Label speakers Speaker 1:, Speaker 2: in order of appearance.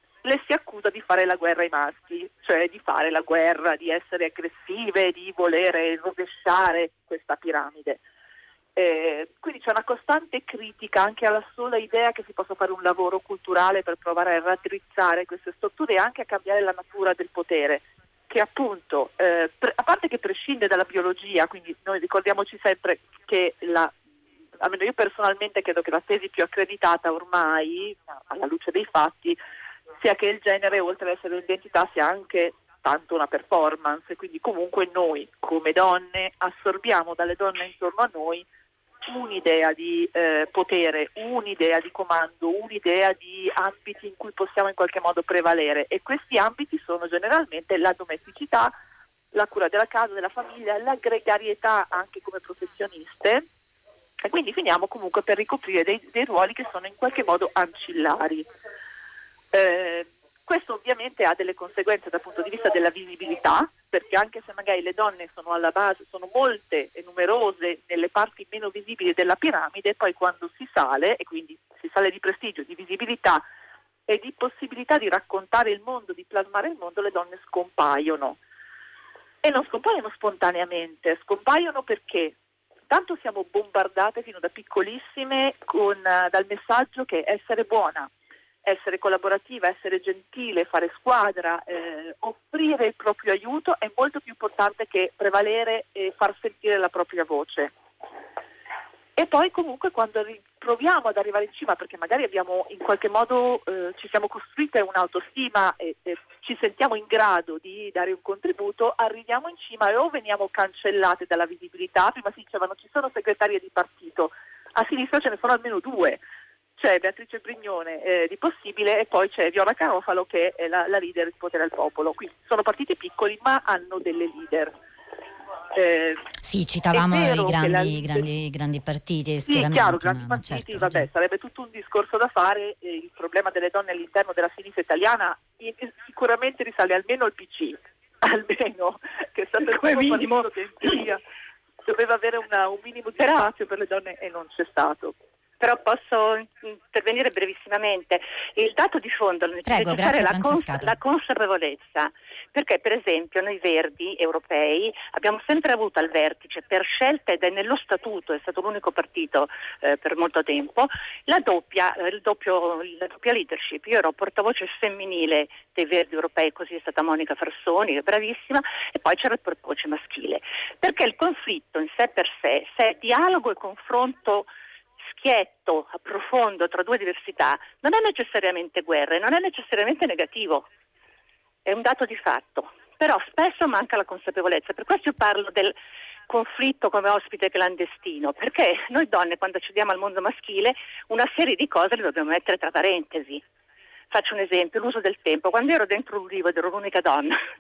Speaker 1: le si accusa di fare la guerra ai maschi, cioè di fare la guerra, di essere aggressive, di volere rovesciare questa piramide. Eh, quindi c'è una costante critica anche alla sola idea che si possa fare un lavoro culturale per provare a raddrizzare queste strutture e anche a cambiare la natura del potere, che appunto, eh, pre- a parte che prescinde dalla biologia, quindi noi ricordiamoci sempre che la, almeno io personalmente credo che la tesi più accreditata ormai, alla luce dei fatti, sia che il genere, oltre ad essere un'identità, sia anche tanto una performance, quindi comunque noi come donne assorbiamo dalle donne intorno a noi un'idea di eh, potere, un'idea di comando, un'idea di ambiti in cui possiamo in qualche modo prevalere e questi ambiti sono generalmente la domesticità, la cura della casa, della famiglia, la gregarietà anche come professioniste e quindi finiamo comunque per ricoprire dei, dei ruoli che sono in qualche modo ancillari. Eh, questo ovviamente ha delle conseguenze dal punto di vista della visibilità, perché anche se magari le donne sono alla base, sono molte e numerose nelle parti meno visibili della piramide, poi quando si sale, e quindi si sale di prestigio, di visibilità e di possibilità di raccontare il mondo, di plasmare il mondo, le donne scompaiono. E non scompaiono spontaneamente, scompaiono perché tanto siamo bombardate fino da piccolissime con, uh, dal messaggio che essere buona, essere collaborativa, essere gentile, fare squadra, eh, offrire il proprio aiuto è molto più importante che prevalere e far sentire la propria voce. E poi comunque quando proviamo ad arrivare in cima, perché magari abbiamo in qualche modo eh, ci siamo costruite un'autostima e, e, ci sentiamo in grado di dare un contributo, arriviamo in cima e o veniamo cancellate dalla visibilità, prima si diceva non ci sono segretarie di partito, a sinistra ce ne sono almeno due, c'è Beatrice Brignone eh, di Possibile e poi c'è Viola Carofalo che è la, la leader di Potere al Popolo. Quindi sono partiti piccoli ma hanno delle leader.
Speaker 2: Eh, sì, citavamo i grandi, la... grandi, grandi, partiti.
Speaker 1: Sì, chiaro, grandi partiti, certo, vabbè, certo. sarebbe tutto un discorso da fare. Eh, il problema delle donne all'interno della sinistra italiana sicuramente risale almeno al PC, almeno che sta per come minimo che in teoria doveva avere una, un minimo di spazio per le donne e non c'è stato
Speaker 3: però posso intervenire brevissimamente. Il dato di fondo è necessaria la, cons- la consapevolezza, perché per esempio noi verdi europei abbiamo sempre avuto al vertice, per scelta ed è nello statuto, è stato l'unico partito eh, per molto tempo, la doppia, eh, doppio, la doppia leadership. Io ero portavoce femminile dei verdi europei, così è stata Monica Frassoni, che è bravissima, e poi c'era il portavoce maschile. Perché il conflitto in sé per sé, se è dialogo e confronto schietto, profondo tra due diversità non è necessariamente guerra e non è necessariamente negativo. è un dato di fatto, però spesso manca la consapevolezza. Per questo io parlo del conflitto come ospite clandestino, perché noi donne quando accediamo al mondo maschile una serie di cose le dobbiamo mettere tra parentesi. Faccio un esempio, l'uso del tempo. Quando ero dentro un rivo ed ero l'unica donna,